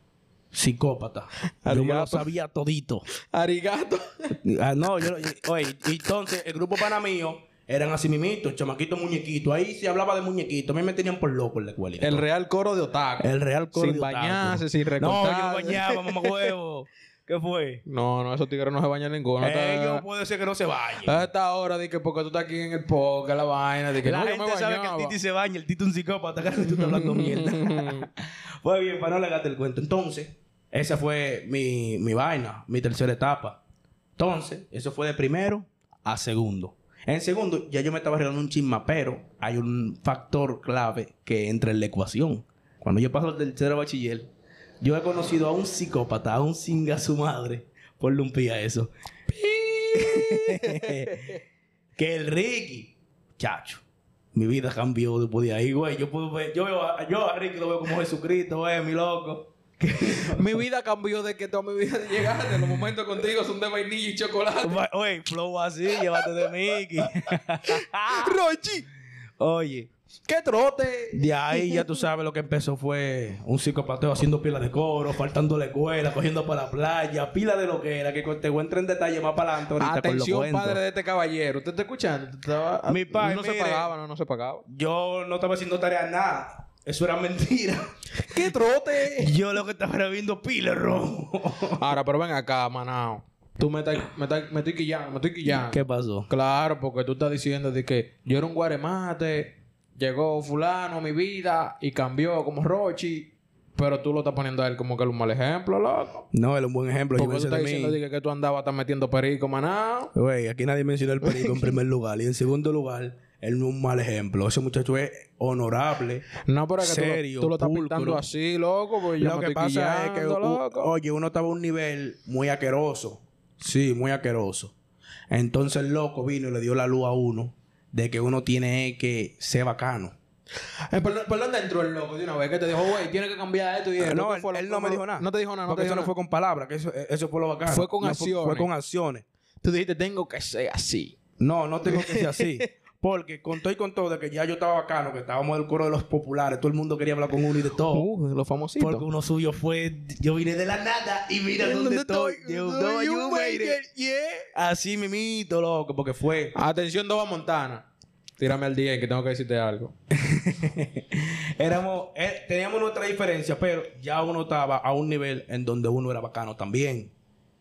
Psicópata. Yo me lo sabía todito. Arigato. Ah, no, yo... Oye, y entonces el grupo pana mío eran así mimitos, chamaquitos muñequitos. Ahí se hablaba de muñequitos. A mí me tenían por loco en la escuela. El real coro de otaku. El real coro Sin de otaku. bañarse, sin No, yo recortarse. no bañaba, mamá huevo. ¿Qué fue? No, no, esos tigres no se bañan ninguno. Ellos puede ser que no se vayan. A esta hora, di que porque tú estás aquí en el podcast, la vaina, de que la no, yo gente me sabe que el Titi se baña, el Titi es un psicópata, que tú estás hablando mierda. Fue bien, para no alegarte el cuento. Entonces, esa fue mi, mi vaina, mi tercera etapa. Entonces, eso fue de primero a segundo. En segundo, ya yo me estaba arreglando un chisma, pero hay un factor clave que entra en la ecuación. Cuando yo paso del tercero bachiller, yo he conocido a un psicópata, a un singa su madre, por lumpía eso. que el Ricky, chacho, mi vida cambió después de ahí, güey. Yo puedo ver, yo veo a, yo a Ricky lo veo como Jesucristo, güey, mi loco. mi vida cambió de que toda mi vida de los momentos contigo son de vainilla y chocolate. Oye, flow así, llévate de Mickey. Rochi, Oye, qué trote. de ahí ya tú sabes lo que empezó fue un psicopateo haciendo pila de coro, faltando la escuela, cogiendo para la playa, pila de lo que era, que te voy a entrar en detalle más para adelante ahorita con los Atención, padre de este caballero. ¿Usted está escuchando? ¿Usted estaba- Mi pai, No se pagaba, no, no se pagaba. Yo no estaba haciendo tarea nada. Eso era mentira. ¡Qué trote! Yo lo que estaba era viendo pila rojo. Ahora, pero ven acá, manao. Tú me estás, me estás, me estoy quillando, me estoy quillando. ¿Qué pasó? Claro, porque tú estás diciendo de que yo era un guaremate, llegó fulano a mi vida y cambió como Rochi, pero tú lo estás poniendo a él como que es un mal ejemplo, loco. No, él es un buen ejemplo. Porque tú estás de diciendo que, que tú andabas tan metiendo perico, manao. Güey, aquí nadie mencionó el perico en primer lugar. Y en segundo lugar, él no es un mal ejemplo. Ese muchacho es honorable. No, pero es que tú lo- Serio, tú, lo estás pintando así, loco, porque yo Lo me que pasa es que, loco. oye, uno estaba a un nivel muy aqueroso. Sí, muy aqueroso. Entonces el loco vino y le dio la luz a uno de que uno tiene que ser bacano. Eh, ¿Por, por dónde entró el loco de una vez? Que te dijo, güey, tienes que cambiar esto y esto. no, ¿Qué él, fue no me dijo nada. No te dijo nada, no Porque te dijo eso no fue con palabras, que eso, eso fue lo bacano. Fue con No acciones. Fue, con acciones. Tú dijiste, tengo que ser así. No, no tengo que ser así. Porque con todo y con todo, de que ya yo estaba bacano, que estábamos del coro de los populares, todo el mundo quería hablar con uno y de todo. Uh, los famositos. Porque uno suyo fue, yo vine de la nada y mira dónde estoy. You know you made it. Así mimito, loco, porque fue. Atención, Dova Montana. Tírame al día que tengo que decirte algo. Éramos, eh, teníamos nuestra diferencia, pero ya uno estaba a un nivel en donde uno era bacano también.